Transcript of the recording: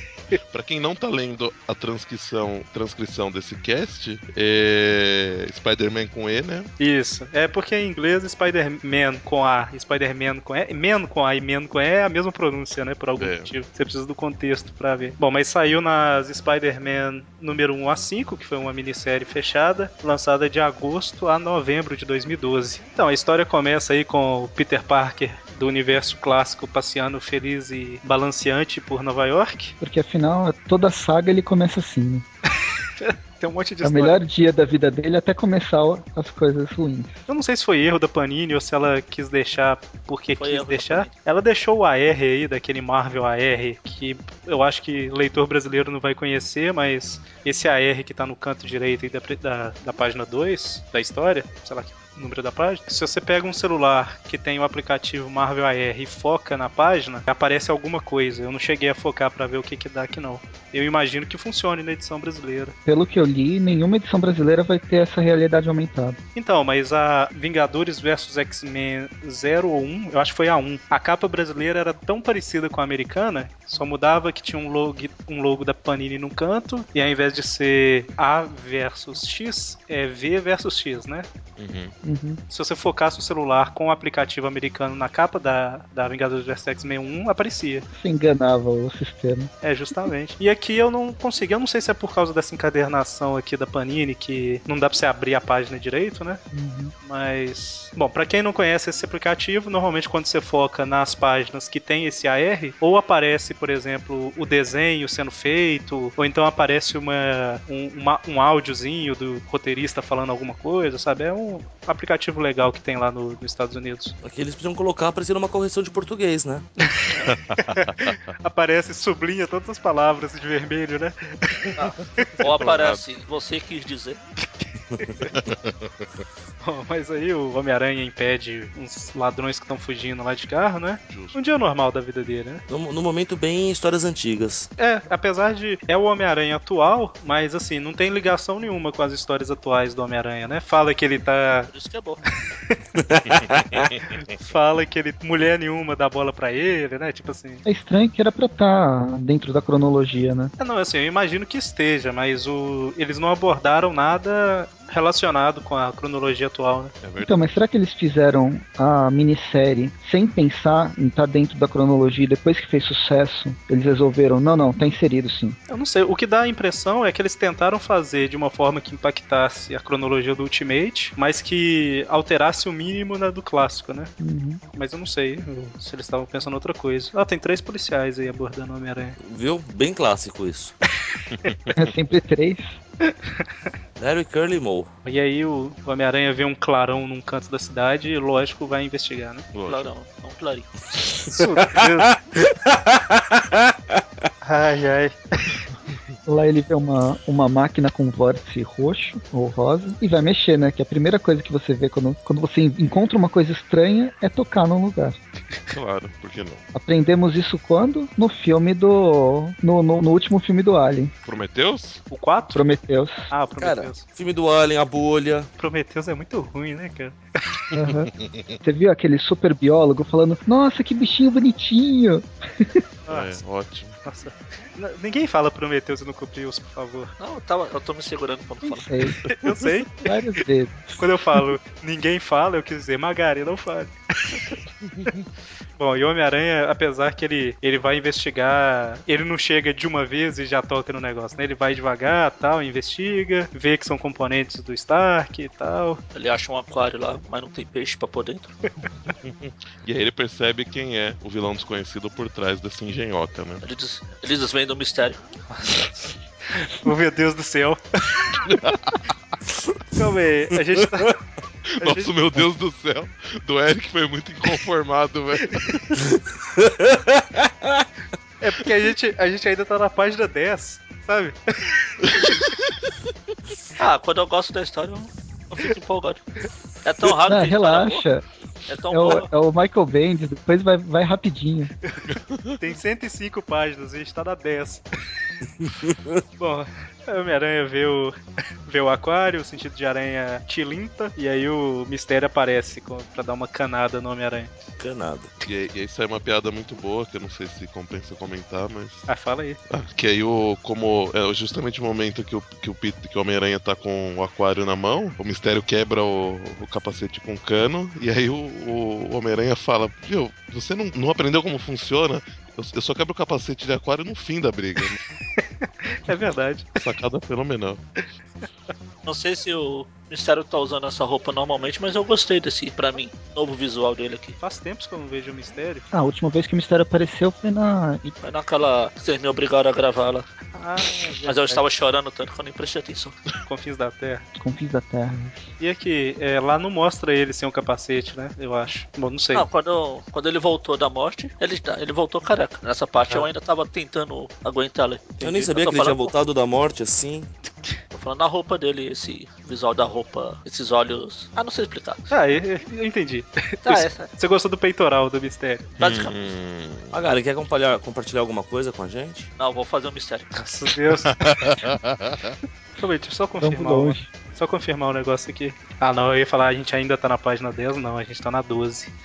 Pra quem não tá lendo a transcrição, transcrição desse cast, é Spider-Man com E, né? Isso. É porque em inglês Spider-Man com A, Spider-Man com E, Man com A e Man com E é a mesma pronúncia, né? Por algum É. motivo. Você precisa do contexto pra ver. Bom, mas saiu nas Spider-Man número 1 a 5, que foi uma minissérie fechada, lançada de agosto a novembro de 2012. Então, a história começa aí com o Peter Parker do universo clássico passeando feliz e balanceante por Nova York. Porque afinal, toda saga ele começa assim, né? Tem um monte de É o história. melhor dia da vida dele até começar o- as coisas ruins. Eu não sei se foi erro da Panini ou se ela quis deixar porque Foi quis erro da deixar. Panini. Ela deixou o AR aí, daquele Marvel AR, que eu acho que leitor brasileiro não vai conhecer, mas esse AR que tá no canto direito aí da, pre- da, da página 2 da história, sei lá que número da página. Se você pega um celular que tem o aplicativo Marvel AR e foca na página, aparece alguma coisa. Eu não cheguei a focar pra ver o que que dá aqui não. Eu imagino que funcione na edição brasileira. Pelo que eu li, nenhuma edição brasileira vai ter essa realidade aumentada. Então, mas a Vingadores vs X-Men 0 ou 1, eu acho que foi a 1. A capa brasileira era tão parecida com a americana, só mudava que tinha um logo, um logo da Panini num canto, e ao invés de ser A versus X, é V versus X, né? Uhum. Uhum. Se você focasse o celular com o aplicativo americano na capa da, da Vingadores vs X-Men 1, aparecia. Você enganava o sistema. É, justamente. E aqui eu não consegui, eu não sei se é por causa dessa encadernação aqui da Panini, que não dá pra você abrir a página direito, né? Uhum. Mas, bom, pra quem não conhece esse aplicativo, normalmente quando você foca nas páginas que tem esse AR, ou aparece, por exemplo, o desenho sendo feito, ou então aparece uma, um, uma- um áudiozinho do roteirista falando alguma coisa, sabe? É um aplicativo legal que tem lá no- nos Estados Unidos. Aqui eles podiam colocar parecendo uma correção de português, né? Aparece, sublinha todas as palavras de vermelho, né? Ou aparece, você quis dizer. Bom, mas aí o Homem-Aranha impede uns ladrões que estão fugindo lá de carro, né? Justo. Um dia normal da vida dele, né? No, no momento, bem histórias antigas. É, apesar de é o Homem-Aranha atual, mas assim, não tem ligação nenhuma com as histórias atuais do Homem-Aranha, né? Fala que ele tá, Por isso que é bom. fala que ele mulher nenhuma dá bola pra ele, né? Tipo assim. É estranho que era pra estar dentro da cronologia, né? É, não, assim, eu imagino que esteja, mas o eles não abordaram nada relacionado com a cronologia atual, né? É verdade. Então, mas será que eles fizeram a minissérie sem pensar em estar dentro da cronologia e depois que fez sucesso, eles resolveram, não, não, tá inserido sim. Eu não sei, o que dá a impressão é que eles tentaram fazer de uma forma que impactasse a cronologia do Ultimate, mas que alterasse o mínimo na do clássico, né? Uhum. Mas eu não sei se eles estavam pensando em outra coisa. Ah, tem três policiais aí abordando o Homem-Aranha. Viu? Bem clássico isso. É sempre três. Larry Curly Moe. E aí o o Homem-Aranha vê um clarão num canto da cidade e, lógico, vai investigar, né? Lógico. Clarão, não clarinho. ai, ai. Lá ele vê uma, uma máquina com vórtice roxo ou rosa e vai mexer, né? Que a primeira coisa que você vê quando, quando você encontra uma coisa estranha é tocar num lugar. Claro, por que não? Aprendemos isso quando? No filme do. No, no, no último filme do Alien, Prometeus? O 4? Prometheus. Ah, o Cara, Prometheus. filme do Alien, A Bolha. Prometheus é muito ruim, né, cara? Aham. Você viu aquele super biólogo falando: Nossa, que bichinho bonitinho! Nossa, É, ótimo. nossa. N- Ninguém fala Prometheus e não cumpriu por favor. Não, eu, tava, eu tô me segurando pra não Não falar. sei, Eu sei. várias vezes. Quando eu falo ninguém fala, eu quis dizer Magari, não fale. Bom, e o Homem-Aranha, apesar que ele, ele vai investigar, ele não chega de uma vez e já toca no negócio, né? Ele vai devagar, tal, investiga, vê que são componentes do Stark e tal. Ele acha um aquário lá, mas não tem peixe pra pôr dentro. E aí ele percebe quem é o vilão desconhecido por trás dessa engenhoca, né? Ele des- Eles desvendam o mistério. Oh, meu Deus do céu. Calma aí, a gente tá... a Nossa, gente- meu Deus do céu. Do Eric foi muito inconformado, velho. É porque a gente, a gente ainda tá na página 10, sabe? Ah, quando eu gosto da história, eu, eu fico empolgado. É tão raro Ah, que a história é boa, relaxa, É tão é o, boa. é o Michael Bendis, depois vai, vai rapidinho. Tem 105 páginas, a gente tá na 10. Bom, o Homem-Aranha vê o, vê o aquário, o sentido de aranha tilinta, e aí o mistério aparece com- pra dar uma canada no Homem-Aranha. Canada. E, aí- e aí sai uma piada muito boa, que eu não sei se compensa comentar, mas. Ah, fala aí. Ah, que aí o. Como. É justamente o momento que o, que o, Pit- que o Homem-Aranha tá com o aquário na mão, o mistério quebra o, o capacete com um cano, e aí o, o Homem-Aranha fala, viu, você não, não aprendeu como funciona? Eu, eu só quebro o capacete de aquário no fim da briga. né?" É verdade. Sacada fenomenal. Não sei se o Mistério tá usando essa roupa normalmente, mas eu gostei desse, pra mim, novo visual dele aqui. Faz tempos que eu não vejo o mistério. Ah, a última vez que o mistério apareceu foi na. Mas naquela que vocês me obrigaram a gravar lá. Ah, é Mas eu verdade. estava chorando tanto que eu nem prestei atenção. Confins da Terra. Confins da Terra. E aqui, é, lá não mostra ele sem o capacete, né? Eu acho. Bom, não sei. Não, quando, quando ele voltou da morte, ele, tá- ele voltou careca. Nessa parte Ah. eu ainda tava tentando aguentar ali. É. Eu nem sabia Eu tô que ele tinha falando- voltado da morte assim. Tô falando a roupa dele, esse visual da roupa, esses olhos. Ah, não sei explicar. Ah, eu, eu entendi. Tá, Isso. essa. Você gostou do peitoral do mistério? Praticamente. Hum. Ah, galera, quer compartilhar, compartilhar alguma coisa com a gente? Não, vou fazer um mistério. Nossa Deus. Calma aí, deixa eu só Vamos né? confirmar. um- longe. Só confirmar um negócio aqui. Ah, não, eu ia falar, a gente ainda tá na página 10, não, a gente tá na 12.